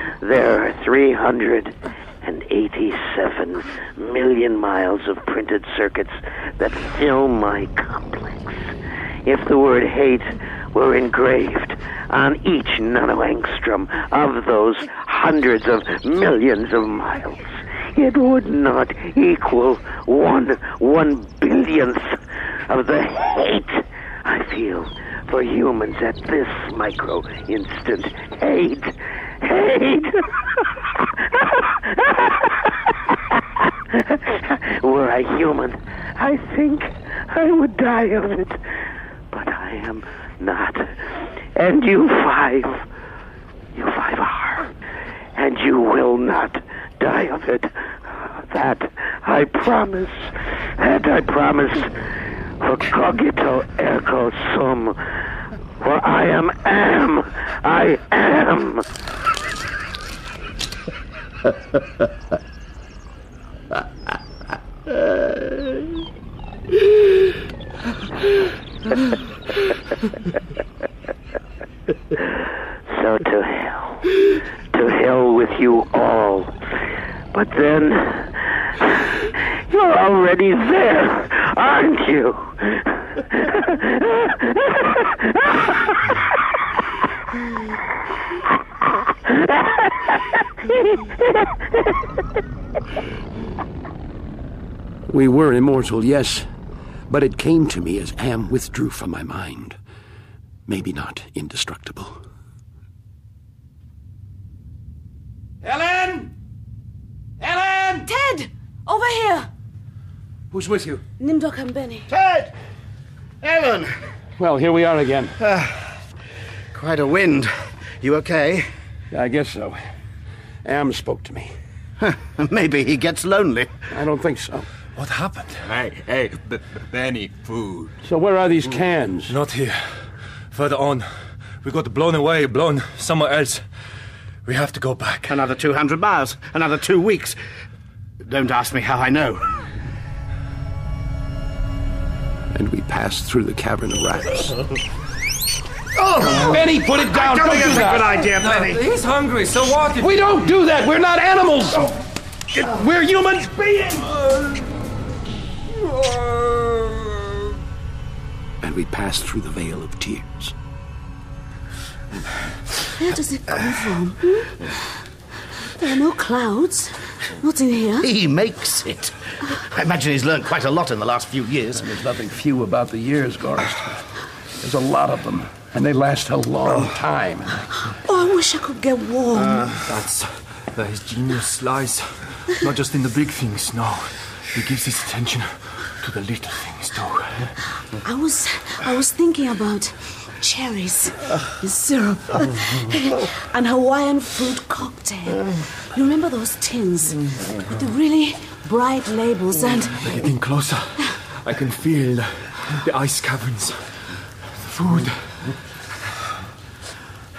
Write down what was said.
There are 387 million miles of printed circuits that fill my complex. If the word hate were engraved on each nanoangstrom of those hundreds of millions of miles, it would not equal one one billionth of the hate I feel for humans at this micro instant. Hate, hate. Were I human, I think I would die of it. I am not. And you five, you five are. And you will not die of it. That I promise. That I promise. For cogito ergo sum. For I am am. I am. so to hell. To hell with you all. But then, you're already there, aren't you? We were immortal, yes, but it came to me as Am withdrew from my mind. Maybe not indestructible. Ellen! Ellen! Ted! Over here! Who's with you? Nimdok and Benny. Ted! Ellen! Well, here we are again. Ah, quite a wind. You okay? I guess so. Am spoke to me. Maybe he gets lonely. I don't think so. What happened? Hey, hey, B- B- Benny, food. So where are these cans? Not here. Further on. We got blown away, blown somewhere else. We have to go back. Another 200 miles. Another two weeks. Don't ask me how I know. And we passed through the cavern of rats. Oh! Benny, put it down. I don't Don't think do it's a that. good idea, Benny. He's hungry, so what? We don't do that. We're not animals. Oh. We're human beings. And we passed through the veil of tears. Where does it come from? Hmm? There are no clouds. Not in here. He makes it. I imagine he's learned quite a lot in the last few years. There's nothing few about the years, Gorst. There's a lot of them, and they last a long time. Oh, I wish I could get warm. That's where his genius lies. Not just in the big things, no. He gives his attention to the little things, too. I was I was thinking about cherries, syrup, and Hawaiian fruit cocktail. You remember those tins with the really bright labels and Getting closer. I can feel the, the ice caverns. The food.